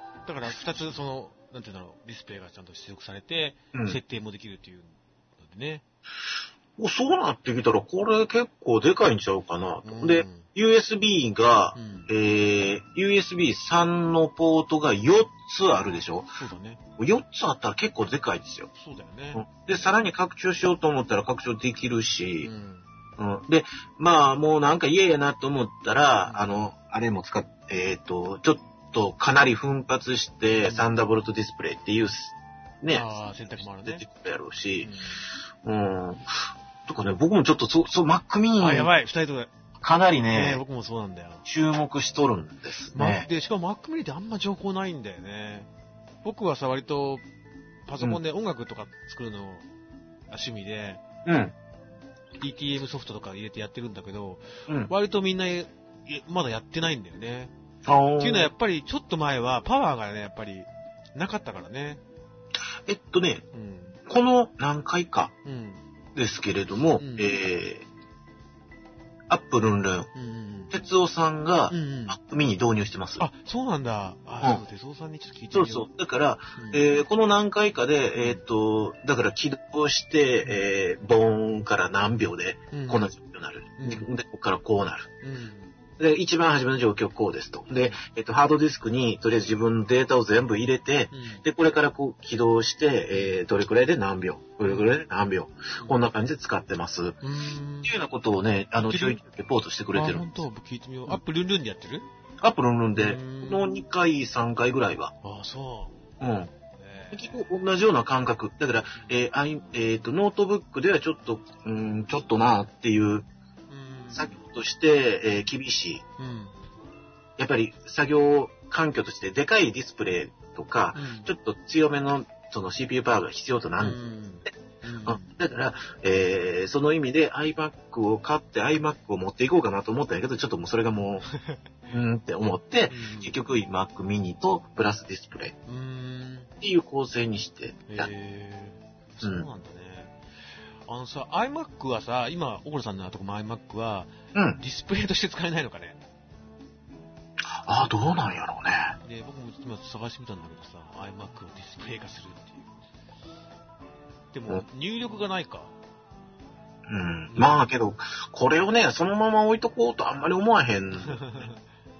だから二つ、その、なんていうんだろう、ディスプレイがちゃんと出力されて、うん。設定もできるっていうのでね。もうそうなってきたら、これ結構でかいんちゃうかなと。うんで、、USB がう、ん。えー、USB3 のポートが4つあるでしょそうだね。 ?4 つあったら結構でかいですよ。そうだようねん。で、さらに拡張しようと思ったら拡張できるし、うん。うんで、まあ、もうなんか嫌やなと思ったら、あの、あれも使っえっ、と、ちょっとかなり奮発して、うんサンダーボルトディスプレイっていうす、ね、ああ、選択もある出ねて。くるやろうし、ううん。とかね、僕もちょっと、そ、そう、マックミニんあ、やにばい、二人ともねかなりえ、ね、僕もそうなんだよ。注目しとるんですまね。で、しかも Mac mini ってあんま情報ないんだよね。僕はさ、割と、パソコンで音楽とか作るのが趣味で、うん。 DTM ソフトとか入れてやってるんだけど、うん。割とみんな、えまだやってないんだよね。あっていうのはやっぱり、ちょっと前はパワーがね、やっぱり、なかったからね。えっとね、うん。この何回かうん。ですけれども、うんえー、アップルンルン、うんうん哲夫さんがうん。う、んうんマックミニ導入してます。あ、そうなんだ。あ、うんそう、哲夫さんにちょっと聞いてそみうよそう。だから、うん。えーこの何回かで、えーっと、だから起動して、えーボーンから何秒で、うんこんな状況になる。うんで、ここからこうなる。うん。で、一番初めの状況こうですと。で、えーっと、ハードディスクに、とりあえず自分のデータを全部入れて、うんで、これからこう起動して、えーどれくらいで何秒、どれくらいで何秒、こんな感じで使ってます。ってうん。いうようなことをね、あの、でちょいちょいレポートしてくれてある本。当、僕聞いてみよう。アップルンルンでやってるアップルのんで、うんこの2回、3回ぐらいは。あ、そう。うん。ね結局同じような感覚。だから、えーあいえーと、ノートブックではちょっと、うーん、ちょっとなっていううん作業として、えー厳しい。うん。やっぱり作業環境としてでかいディスプレイとか、ちょっっと強めのその CPU パワーが必要ととなる。んあだから、えーその意味で iMac を買って iMac を持っていこうかなと思ったんやけど、ちょっともうそれがも う、うーんって思って、結局 iMac mini とプラスディスプレイうん。うん。っていう構成にしてへやっえそうなんだね。あのさ、iMac はさ、今、小倉さんのとこも iMac は、うん。ディスプレイとして使えないのかね。ああ、どうなんやろうね。で、僕も今探してみたんだけどさ、iMac をディスプレイ化するっていう。でも、入力がないか。うんまあけど、これをね、そのまま置いとこうとあんまり思わへん。ま